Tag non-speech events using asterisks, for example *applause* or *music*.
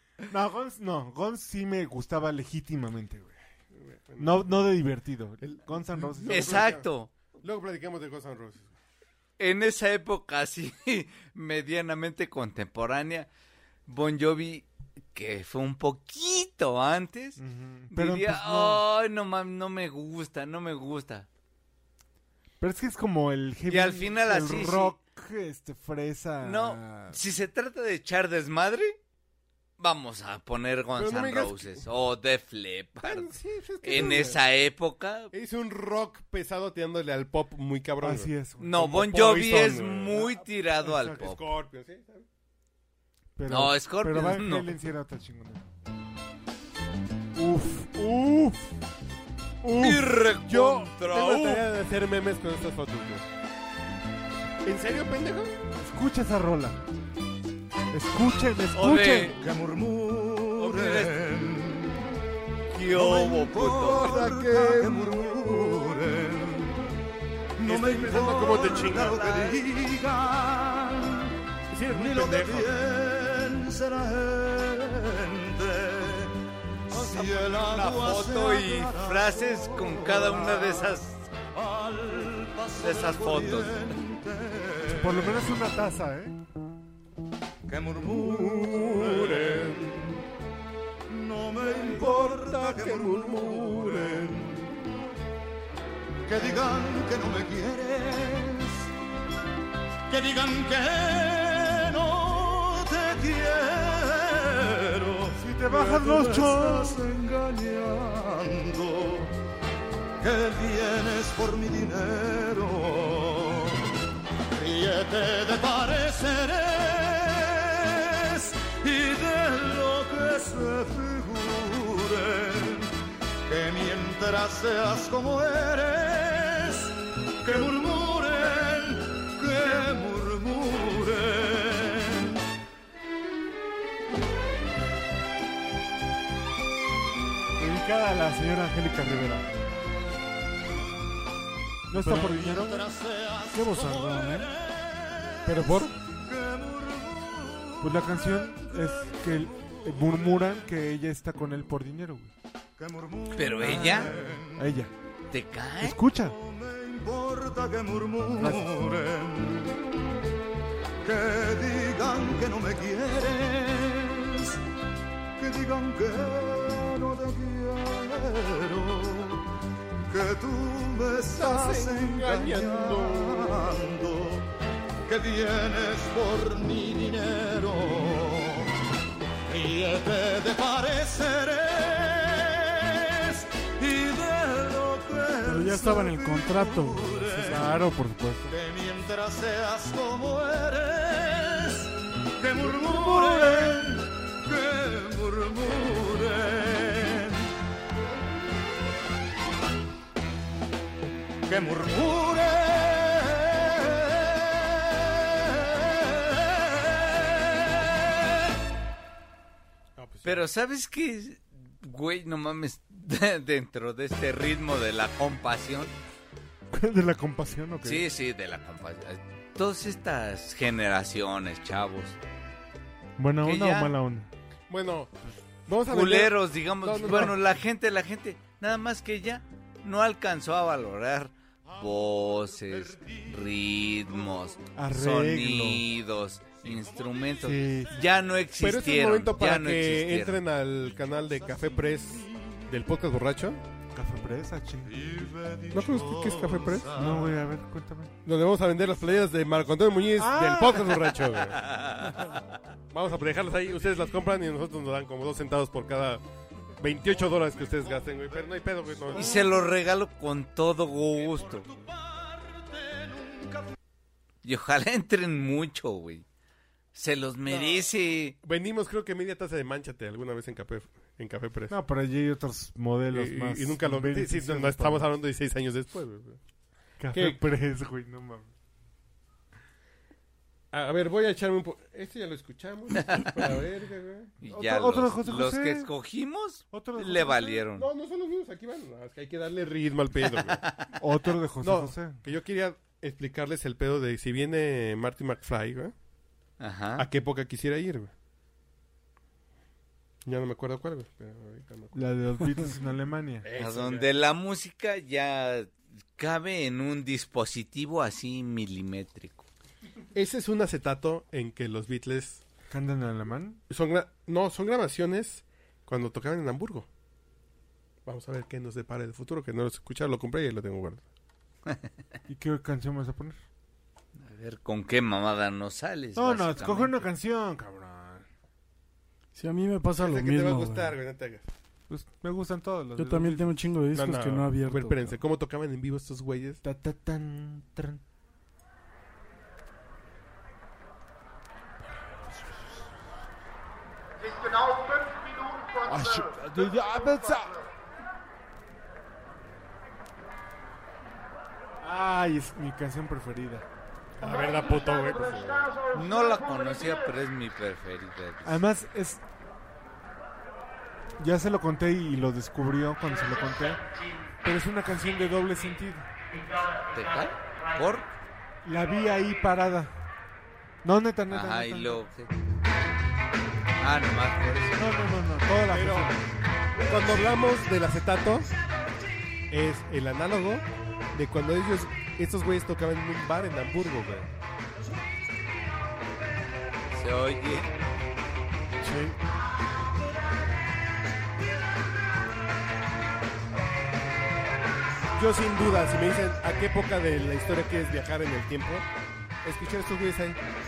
Guns, no, Guns sí me gustaba legítimamente, güey. No, no de divertido. Guns N' Roses. Exacto. Luego platicamos de Guns N' Roses. En esa época *laughs* así medianamente contemporánea, Bon Jovi, que fue un poquito antes, Mm. Ujú, Pero, diría, oh. pues, no. "Ay, no mames, no me gusta, no me gusta. Pero es que es como el heavy. Y al final el así, sí. rock, este, fresa. Ah. No, si se trata de echar desmadre, vamos a poner Guns Pero no me N' digas Roses o Def Leppard. Bueno, sí, Eh, pues es que En no, esa época, güey. Es un rock pesado tirándole al pop muy cabrón. Así güey. es, güey. no, Como Bon Jovi Poison, es güey. muy tirado al Exacto. pop. Scorpio, ¿sí? Pero, No, Scorpions, Pero Van no. Halen sí era otra chingona. Uf, uf. Y Uf. Yo recontra, tengo la uh, tarea de hacer memes con estas fotos, güey. ¿En serio, pendejo? Escucha esa rola. Escuchen, escuchen. o de- Que o murmure. de- ¿Qué hubo, puto? que murmuren. No me importa cómo te chingas. lo que digan, Sí, eres muy ni lo que pendejo. piense la gente. Si el La agua foto se y aclara frases con cada una de esas. al paso de esas del fotos. corriente, Por lo menos una taza, ¿eh? Que murmuren. No me importa que murmuren. Que digan que no me quieres. Que digan que no te quiero. Si te bajas los chos chos. estás engañando. Que vienes por mi dinero. Ríete de pareceres y de lo que se figure. Que mientras seas como eres, que murmuren, que murmuren. Dedicada a la señora Angélica Rivera. No está por dinero. Qué bozarrón, ¿eh? ¿Pero por? Pues la canción es que el- eh, murmuran que ella está con él por dinero, güey. Pero Ah. ella, A ella. ¿te cae? Escucha. *laughs* importa que murmuren, que digan que no me quieres, que digan que no te quiero, que tú me estás engañando. engañando, que vienes por mi dinero. Ríete de pareceres y de lo que Pero ya estaba en el contrato, güey. Claro, por supuesto. que mientras seas como eres, que murmuren, que murmuren. Que murmuren. Pero ¿sabes qué? Güey, no mames, *laughs* dentro de este ritmo de la compasión. De la compasión, ¿ok? Sí, sí, de la compasión. Todas estas generaciones, chavos, Ah, ¿Buena Que onda ya- o mala onda? Bueno, vamos a vender- culeros, digamos. No, no, bueno, la gente, la gente, nada más que ella no alcanzó a valorar voces, ritmos, Arreglo. sonidos, instrumentos. Sí. Ya no Pero existieron. este es el momento ya para no que existieron. entren al canal de Café Press del podcast borracho. Café presa, ching. ¿No conoces qué- qué es Café Press? No, güey, a ver, cuéntame. Donde vamos a vender las playeras de Marco Antonio Muñiz del podcast borracho. güey. Vamos a dejarlas ahí, ustedes las compran y nosotros nos dan como dos centavos por cada 28 dólares que ustedes gasten, güey. Pero no hay pedo, güey. no. Y se lo regalo con todo gusto. Y ojalá entren mucho, güey. Se los merece. Vendimos creo que media taza de manchate alguna vez en Café, en Café Press. No, pero allí hay otros modelos y, más. y nunca lo... sí, sí, no, no, estamos hablando de 16 años después. güey. Café ¿Qué? Press, güey, no mames. A ver, voy a echarme un poco... Este ya lo *laughs* escuchamos. para verga, güey. Y Otro- ya otro de los, José los José. que escogimos Otro de José le José. valieron. No, no son los mismos, aquí van. No, es que hay que darle ritmo al pedo, *laughs* güey. Otro de José No. José. Que yo quería explicarles el pedo de si viene Marty McFly, güey, Ajá. ¿a qué época quisiera ir, güey? Ya no me acuerdo cuál, güey, pero ahorita me acuerdo. La de los Beatles en Alemania. A donde la música ya cabe en un dispositivo así milimétrico. Ese es un acetato en que los Beatles ¿Cantan en alemán? son gra- no, son grabaciones cuando tocaban en Hamburgo. Vamos a ver qué nos depara el futuro, que no los escuchaba, lo compré y ahí lo tengo guardado. ¿Y qué canción vas a poner? A ver con qué mamada no sales. No, no, escoge básicamente. una canción, cabrón. Si a mí me pasa lo Sé que te va a mismo. gustar, güey. güey, no te hagas. Pues me gustan todos los Yo de- también tengo un chingo de No, discos no, que no he a abierto. ver, espérense, ¿cómo tocaban en vivo estos güeyes? Ta, ta, tan, tran. Ah, shit. Ya, ya, avanza. Ay, es mi canción preferida. A ver, la puto, güey. pues. por favor. No la conocía, pero es mi preferida. Además, es. Ya se lo conté y lo descubrió cuando se lo conté. Pero es una canción de doble sentido. ¿Te cae? ¿Por? La vi ahí parada. No, neta, neta. Ajá, neta, y neta. luego... ¿qué? Ah, nomás por eso. No, no, no, no. Toda la Pero- canción. Cuando hablamos del acetato, es el análogo de cuando ellos, estos güeyes tocaban en un bar en Hamburgo, güey. Se oye. Yo sin duda, si me dicen a qué época de la historia quieres viajar en el tiempo, escuchar a estos güeyes ahí